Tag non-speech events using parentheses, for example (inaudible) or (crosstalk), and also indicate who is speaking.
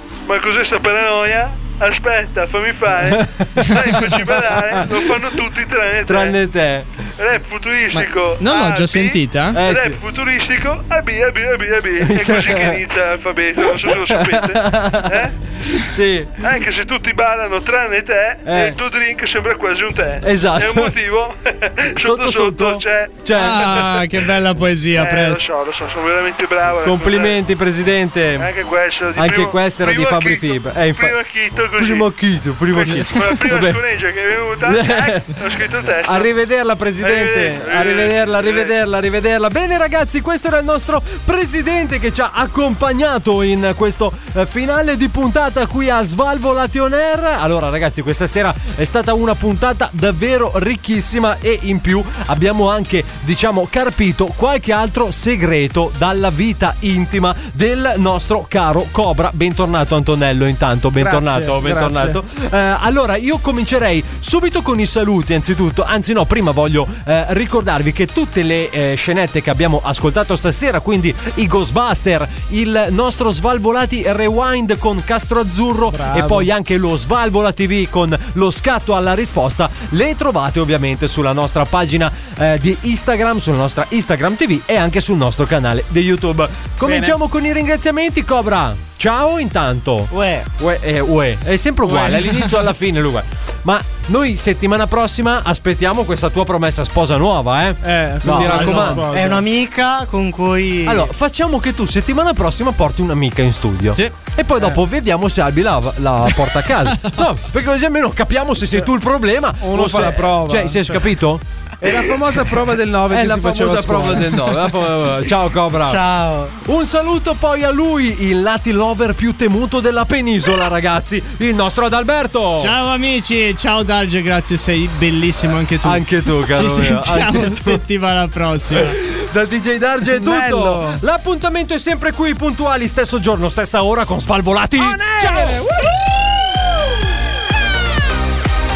Speaker 1: Ma cos'è sta paranoia? Aspetta, fammi fare. Dai, facci parlare. Lo fanno tutti tranne te.
Speaker 2: Tranne te.
Speaker 1: Rap futuristico.
Speaker 3: Ma non l'ho
Speaker 1: A,
Speaker 3: già
Speaker 1: B,
Speaker 3: sentita? Eh,
Speaker 1: rap
Speaker 3: sì.
Speaker 1: futuristico AB, AB, AB, AB. È così che inizia l'alfabeto, non so se lo sapete. Eh?
Speaker 2: Sì.
Speaker 1: Anche se tutti ballano tranne te,
Speaker 2: Eh.
Speaker 1: il tuo drink sembra quasi un tè.
Speaker 2: Esatto.
Speaker 1: È un motivo. sotto sotto, c'è.
Speaker 2: Cioè,
Speaker 3: Ah,
Speaker 2: (laughs)
Speaker 3: che bella poesia,
Speaker 1: Eh, lo
Speaker 3: Press.
Speaker 1: so, lo so, sono veramente bravo. a
Speaker 2: Complimenti, presidente.
Speaker 1: raccontare. Anche questo.
Speaker 2: Anche questo era di Fabri Fibra. Eh, infa-
Speaker 1: prima chitto così.
Speaker 2: Primo chito, primo chito.
Speaker 1: Ma la prima
Speaker 2: (laughs) Vabbè.
Speaker 1: scureggia che è venuta, eh, ho scritto testo.
Speaker 2: Arrivederla presidente,
Speaker 1: Arrivederci,
Speaker 2: arrivederla, arrivederla, arrivederla. Bene ragazzi, questo era il nostro presidente che ci ha accompagnato in questo eh, finale di puntata qui a Svalvolati On Air. Allora ragazzi, questa sera è stata una puntata davvero ricchissima e in più abbiamo anche, diciamo, carpito qualche altro segreto dalla vita intima del nostro caro Cobra. Bentornato Antonello intanto,
Speaker 4: Grazie,
Speaker 2: bentornato, bentornato. Eh, allora, io comincerei subito con i saluti, anzitutto. Anzi, no, prima voglio eh, ricordarvi che tutte le eh, scenette che abbiamo ascoltato stasera, quindi i Ghostbuster, il nostro Svalvolati Rewind con Castro Azzurro e poi anche lo Svalvola TV con lo scatto alla risposta, le trovate ovviamente sulla nostra pagina eh, di Instagram, sulla nostra Instagram TV e anche sul nostro canale di YouTube. Cominciamo con i ringraziamenti, Cobra. ciao intanto. Uè. Uè, eh, uè. È sempre
Speaker 5: Uè.
Speaker 2: uguale, all'inizio alla fine lui. uguale. Ma noi settimana prossima aspettiamo questa tua promessa sposa nuova, eh? Eh,
Speaker 6: No,
Speaker 2: mi raccomando.
Speaker 6: no, è un'amica con cui.
Speaker 2: Allora, facciamo che tu settimana prossima porti un'amica in studio. Sì. E poi dopo
Speaker 7: Eh.
Speaker 2: vediamo se Albi la, la porta a
Speaker 7: (laughs)
Speaker 2: casa. no, perché così almeno capiamo se sei tu il problema.
Speaker 7: Uno
Speaker 2: o
Speaker 7: fa
Speaker 2: se-
Speaker 7: la prova.
Speaker 2: Cioè, si è
Speaker 7: Cioè-
Speaker 2: capito?
Speaker 7: È la famosa prova del 9
Speaker 2: È
Speaker 7: che
Speaker 2: la
Speaker 7: si faceva a
Speaker 2: famosa
Speaker 7: scuola.
Speaker 2: prova del 9. Ciao Cobra.
Speaker 6: Ciao.
Speaker 2: Un saluto poi a lui, il lati lover più temuto della penisola, ragazzi. Il nostro Adalberto.
Speaker 3: Ciao amici, ciao Darge, grazie, sei bellissimo anche tu.
Speaker 2: Anche tu, caro
Speaker 3: Ci
Speaker 2: mio,
Speaker 3: sentiamo
Speaker 2: anche tu.
Speaker 3: settimana prossima.
Speaker 2: (laughs) Dal DJ Darge è tutto.
Speaker 3: Bello.
Speaker 2: L'appuntamento è sempre qui, puntuali, stesso giorno, stessa ora con Svalvolati. Ciao.